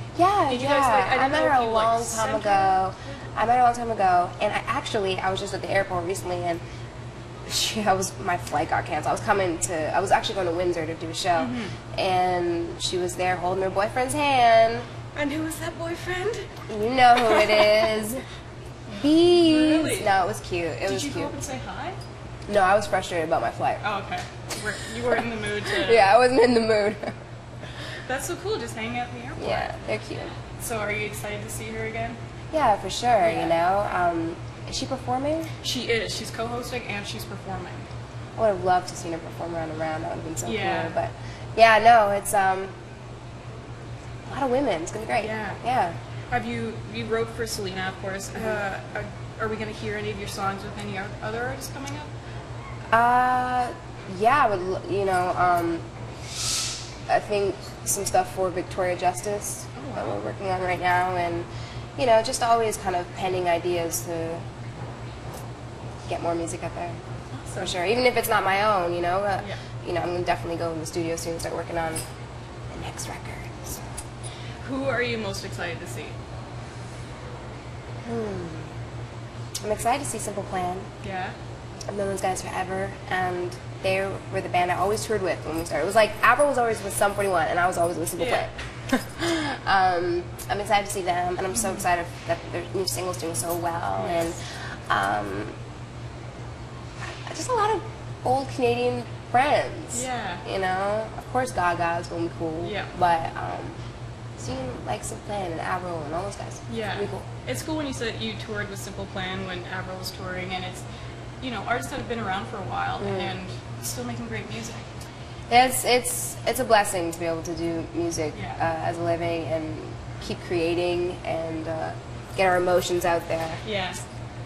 Yeah, Did you yeah. guys, like- I I, met her a like, long sent time her. ago. I met her a long time ago, and I actually I was just at the airport recently, and she I was my flight got canceled. I was coming to I was actually going to Windsor to do a show, Mm-hmm. and she was there holding her boyfriend's hand, And who was that boyfriend? You know who it is. Biebs. Really? No, it was cute. It Did was you go cute. up and say hi? No, I was frustrated about my flight. Oh, okay. You were, you were in the mood to. Yeah, I wasn't in the mood. That's so cool, just hanging out in the airport. yeah, they're cute. So are you excited to see her again? Yeah, for sure. Yeah. You know, um, is she performing? She is. She's co-hosting and she's performing. I would have loved to seen her perform around around. That would have been so Yeah. cool. But yeah, no, it's um a lot of women. It's gonna be great. Yeah. Yeah. Have you you wrote for Selena, of course? Uh, are, are we going to hear any of your songs with any other artists coming up? Uh, yeah. I would. You know, um, I think some stuff for Victoria Justice Oh, that we're working on right now, and you know, just always kind of penning ideas to get more music out there. For sure. Even if it's not my own, you know. Uh, Yeah. You know, I'm gonna definitely go in the studio soon and start working on the next record. So. Who are you most excited to see? Hmm. I'm excited to see Simple Plan. Yeah. I've known those guys forever, and they were the band I always toured with when we started. It was like Avril was always with Sum 41, and I was always with Simple Yeah. Plan. um, I'm excited to see them, and I'm so excited that their new single's doing so well, and um, just a lot of old Canadian friends. Yeah. You know, of course Gaga's gonna be cool. Yeah. But um, seeing like Simple Plan and Avril and all those guys. Yeah. Really cool. It's cool when you said you toured with Simple Plan when Avril was touring, and it's, you know, artists that have been around for a while Mm. and still making great music. It's it's it's a blessing to be able to do music Yeah. uh, as a living and keep creating and uh, get our emotions out there. Yeah.